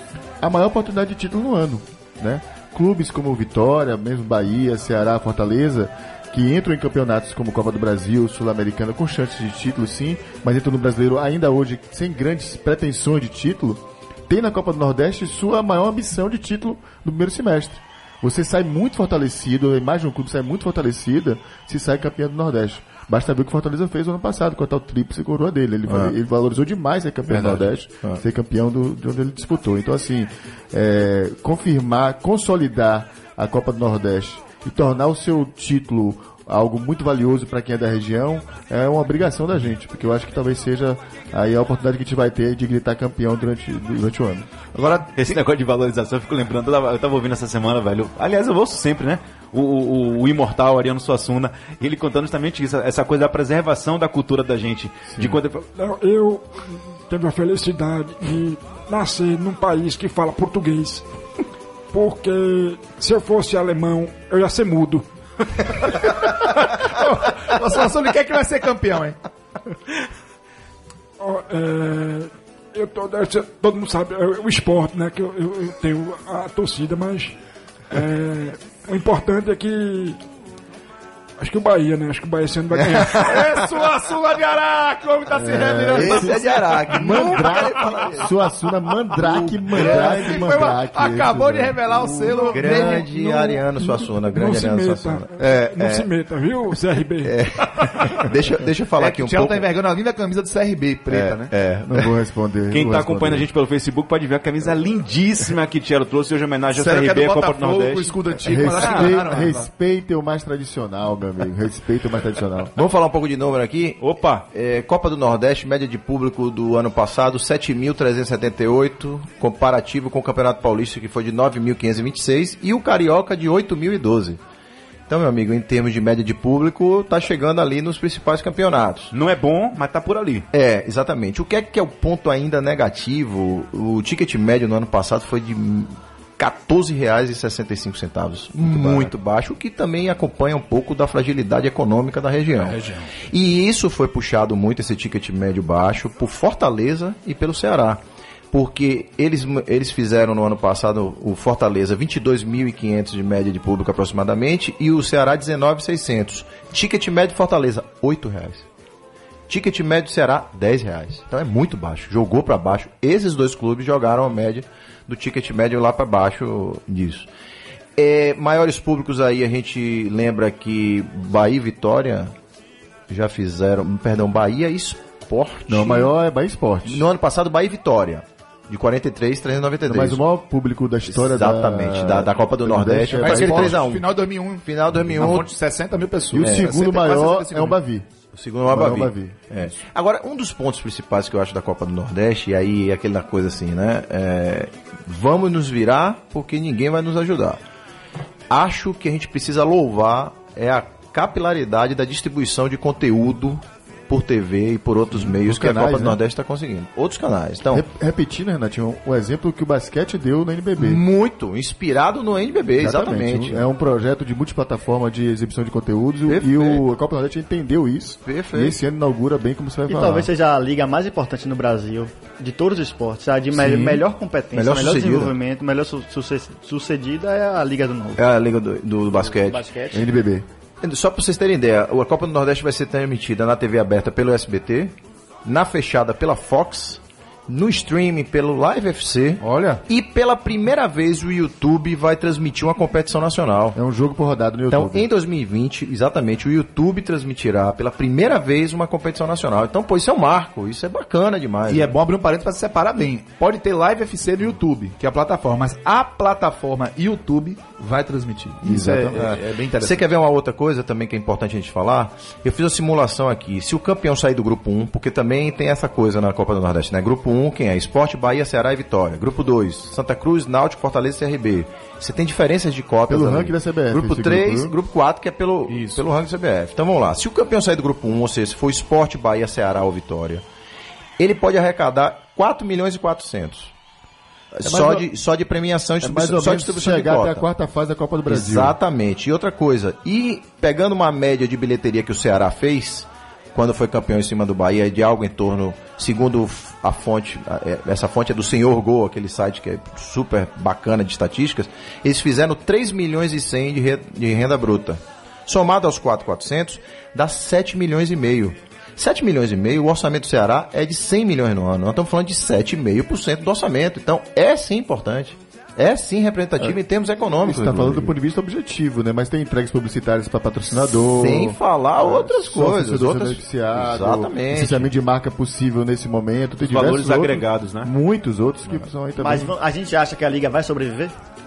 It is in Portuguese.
a maior oportunidade de título no ano, né? Clubes como Vitória, mesmo Bahia, Ceará, Fortaleza, que entram em campeonatos como Copa do Brasil, Sul-Americana, com chances de título, sim, mas entram no brasileiro ainda hoje sem grandes pretensões de título, tem na Copa do Nordeste sua maior ambição de título no primeiro semestre. Você sai muito fortalecido, a imagem do clube sai muito fortalecida se sai campeão do Nordeste. Basta ver o que o Fortaleza fez no ano passado, com a tal tríplice coroa dele. Ele, ele valorizou demais ser campeão do Nordeste, ser campeão do, de onde ele disputou. Então, assim, é, confirmar, consolidar a Copa do Nordeste e tornar o seu título algo muito valioso para quem é da região é uma obrigação da gente, porque eu acho que talvez seja aí a oportunidade que a gente vai ter de gritar campeão durante, durante o ano. Agora, esse negócio de valorização, eu fico lembrando, eu tava, eu tava ouvindo essa semana, velho. Aliás, eu ouço sempre, né? O, o, o imortal Ariano Suassuna, ele contando justamente isso, essa coisa da preservação da cultura da gente. De quando Não, eu tive a felicidade de nascer num país que fala português. Porque se eu fosse alemão, eu ia ser mudo. Situação de quem é que vai ser campeão, hein? Ó, é, eu tô, todo mundo sabe, é o esporte, né? Que eu, eu- eu tenho a torcida, mas é, o importante é que. Acho que o Bahia, né? Acho que o Bahia esse ano vai ganhar. É sua Sula de Araque, o homem tá se revirando. Esse é de Araque. Mandrake, Suassuna, Mandrake, Mandrake, Mandrake. acabou esse, de revelar o selo Grande Ariano Suassuna, grande se Ariano meta. Suassuna. não se meta, viu, CRB? Deixa, deixa eu falar É aqui que um o Tchelo pouco. tá envergando a linda camisa do CRB, preta, né? É, Não vou responder. Quem tá acompanhando a gente pelo Facebook pode ver a camisa lindíssima que Tielo trouxe hoje em homenagem ao é CRB, Copa do o Nordeste. né? respeita o mais tradicional, meu amigo. Respeita o mais tradicional. Vamos falar um pouco de número aqui? Opa! É, Copa do Nordeste, média de público do ano passado, 7.378, comparativo com o Campeonato Paulista, que foi de 9.526, e o Carioca de 8.012. Então, meu amigo, em termos de média de público, tá chegando ali nos principais campeonatos. Não é bom, mas tá por ali. É, exatamente. O que é que é o ponto ainda negativo? O ticket médio no ano passado foi de 14,65. Muito, baixo, o que também acompanha um pouco da fragilidade econômica da região. E isso foi puxado muito, esse ticket médio baixo, por Fortaleza e pelo Ceará. Porque eles, eles fizeram no ano passado o Fortaleza 22.500 de média de público aproximadamente e o Ceará 19.600. Ticket médio Fortaleza, 8 reais. Ticket médio Ceará, 10 reais. Então é muito baixo. Jogou para baixo. Esses dois clubes jogaram a média do ticket médio lá para baixo disso. É, maiores públicos aí, a gente lembra que Bahia e Vitória já fizeram. Perdão, Bahia e Esporte. Não, o maior é Bahia Esporte. No ano passado, Bahia e Vitória. De 43, 393. Mas o maior público da história Exatamente, da, da Copa do Nordeste. é Mas Bahia aquele Esporte. 3x1. Final de 2001. Final de 2001. Na fonte de 60 mil E pessoas. o É, segundo 60, quase maior 65 é o. Bavi. O segundo é o Maior Bavi. Bavi. É. Agora, um dos pontos principais que eu acho da Copa do Nordeste, e aí é aquela coisa assim, né? é, vamos nos virar porque ninguém vai nos ajudar. Acho que a gente precisa louvar é a capilaridade da distribuição de conteúdo por TV e por outros meios que canais, a Copa do né? Nordeste está conseguindo. Outros canais. Então, Rep- Repetindo, Renatinho, o exemplo que o basquete deu no NBB. muito inspirado no NBB, exatamente. É um projeto de multiplataforma de exibição de conteúdos e Perfeito. o a Copa do Nordeste entendeu isso. Perfeito. E esse ano inaugura bem como você vai E falar. talvez seja a liga mais importante no Brasil, de todos os esportes. A de me- Sim. melhor competência, Melhor melhor, desenvolvimento, melhor su- suce- sucedida é a Liga do Novo. É a liga do, do basquete. Basquete. NBB. Só para vocês terem ideia, a Copa do Nordeste vai ser transmitida na TV aberta pelo SBT, na fechada pela Fox no streaming pelo Live FC. Olha. E pela primeira vez o YouTube vai transmitir uma competição nacional. É um jogo por rodada no Então, YouTube. em 2020, exatamente, o YouTube transmitirá pela primeira vez uma competição nacional. Então, pô, isso é um marco, isso é bacana demais. E é bom abrir um parênteses para se separar bem. Pode ter Live FC no YouTube, que é a plataforma, mas a plataforma YouTube vai transmitir. Isso é, Exatamente. é- é bem interessante. Você quer ver uma outra coisa também que é importante a gente falar? Eu fiz uma simulação aqui. Se o campeão sair do grupo 1, porque também tem essa coisa na Copa do Nordeste, né? Grupo 1, quem é? Esporte, Bahia, Ceará e Vitória. Grupo 2, Santa Cruz, Náutico, Fortaleza e CRB. Você tem diferenças de cotas Pelo ranking da CBF, Grupo esse 3, grupo, grupo 4, que é pelo, pelo ranking da CBF. Então vamos lá. Se o campeão sair do grupo 1, ou seja, se for Esporte, Bahia, Ceará ou Vitória, ele pode arrecadar 4 milhões e 400. só, ou- de, só de premiação e É mais ou só menos de chegar até a quarta fase da Copa do Brasil. Exatamente. E outra coisa, e pegando uma média de bilheteria que o Ceará fez, quando foi campeão em cima do Bahia, de algo em torno, segundo a fonte, é, essa fonte é do Senhor Gol, aquele site que é super bacana de estatísticas, eles fizeram 3 milhões e 100 de, re- de renda bruta. Somado aos 4,400, dá 7 milhões e meio. 7 milhões e meio, o orçamento do Ceará é de 100 milhões no ano. Nós estamos falando de 7,5% do orçamento. Então, é sim importante. É sim representativo em termos econômicos. Você está falando do ponto de vista objetivo, né? Mas tem entregas publicitárias para patrocinador. Sem falar outras sócio coisas. Outras... Exatamente. licenciamento de marca possível nesse momento. Tem diversos valores outros, agregados, né? Muitos outros que são aí também. Mas a gente acha que a Liga vai sobreviver?